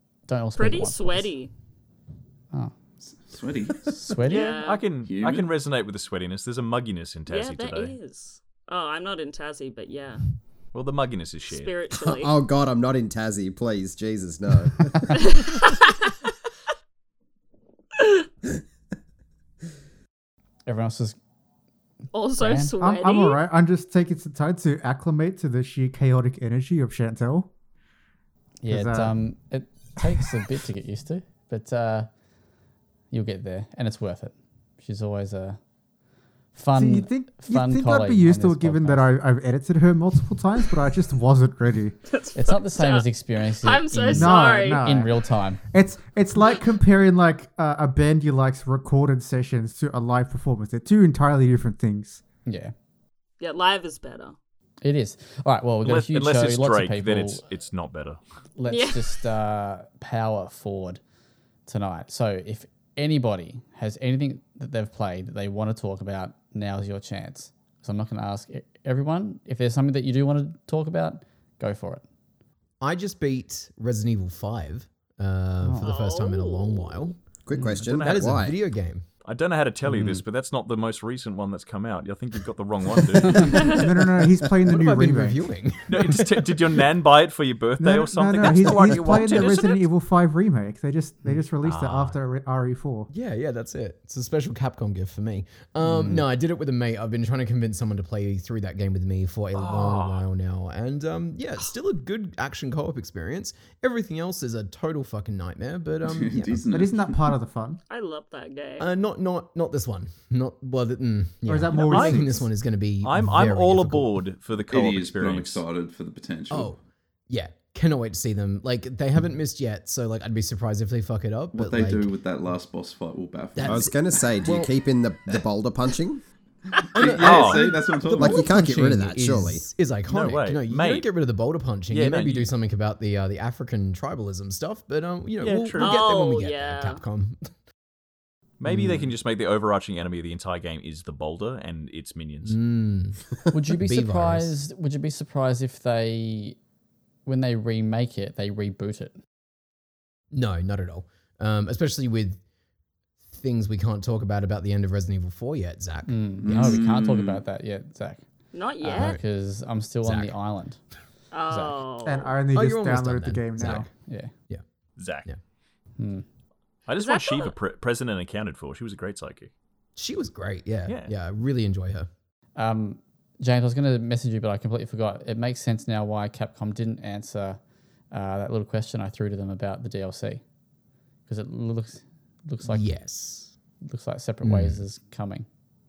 don't all speak at Pretty once, please. sweaty. S- Sweaty. Sweaty. Yeah. I can I Human. can resonate with the sweatiness. There's a mugginess in Yeah, Tassie there today. is. Oh, I'm not in Tassie, but yeah. Well, the mugginess is shared. Spiritually. oh God, I'm not in Tassie. Please, Jesus, no. Everyone else is also Man. I'm, sweaty. I'm all right. I'm just taking some time to acclimate to the sheer chaotic energy of Chantel. yeah. It, Is that- um, it takes a bit to get used to, but uh, you'll get there, and it's worth it. She's always a fun. So you think fun you think I'd colleague be on used to this it, given podcast. that I, I've edited her multiple times, but I just wasn't ready. It's not the same as experiencing uh, I'm it so in, sorry. no. in real time. It's it's like comparing like uh, a band you like's recorded sessions to a live performance. They're two entirely different things. Yeah, Yeah, live is better. it is. All right. Well, we've got Unless, a huge unless show. it's lots Drake, of people. then it's it's not better. Let's Yeah. just uh, power forward tonight. So if anybody has anything that they've played that they want to talk about, now's your chance. So I'm not going to ask e- everyone. If there's something that you do want to talk about, go for it. I just beat Resident Evil 5 uh, for the first time in a long Oh. while. Quick question. That is Why? a video game. I don't know how to tell you this, but that's not the most recent one that's come out. I think you've got the wrong one, dude. No, no, no. He's playing the What new have I been remake. reviewing? no, it's t- did your nan buy it for your birthday or something? No, no, that's he's, the one he's you playing wanted, the isn't Resident it? Evil Five remake. They just they just released it after RE E four. Ah. yeah, yeah, that's it. It's a special Capcom gift for me. Um, No, I did it with a mate. I've been trying to convince someone to play through that game with me for a long while now. And um, yeah, it's still a good action co op experience. Everything else is a total fucking nightmare, but um, yeah. Isn't But it? isn't that part of the fun? I love that game. Uh, not not not this one. Not well. th- Mm, yeah. Or is that more? I recent? think this one is going to be. I'm I'm very all difficult. aboard for the co-op It is, but I'm experience. excited for the potential. Oh, yeah. Cannot wait to see them. Like they haven't missed yet, so like I'd be surprised if they fuck it up. what But they like, do with that last boss fight will baffle me. That's- I was going to say, do you Well- keep in the, the boulder punching? Yeah, Oh. see, that's what I'm talking Like you about. can't get rid of punching that, surely. is, is iconic. way, no, you mate. don't get rid of the boulder punching. Yeah, you no, maybe you- do something about the uh, the African tribalism stuff. But um, you know, Yeah, we'll, true. we'll get there when Oh, we get yeah. there. Capcom. Maybe they can just make the overarching enemy of the entire game is the boulder and its minions. Mm. Would you be Bee virus. surprised? Would you be surprised if they, when they remake it, they reboot it? No, not at all. Um, especially with things we can't talk about about the end of Resident Evil 4 yet, Zach. Mm. Hmm. No, Oh, we can't talk about that yet, Zach, Not yet. because Uh-huh. I'm still on the Zach. island. oh. And I only Oh, just you're almost done downloaded the then, game now. Zach. Yeah. Hmm. Zach. Yeah. I just that want Shiva not- pre- present and accounted for. She was a great psychic. She was great. Yeah. Yeah. Yeah. I really enjoy her. Um, James, I was going to message you, but I completely forgot. It makes sense now why Capcom didn't answer uh, that little question I threw to them about the DLC, because it looks looks like yes. looks like separate Hmm. ways is coming.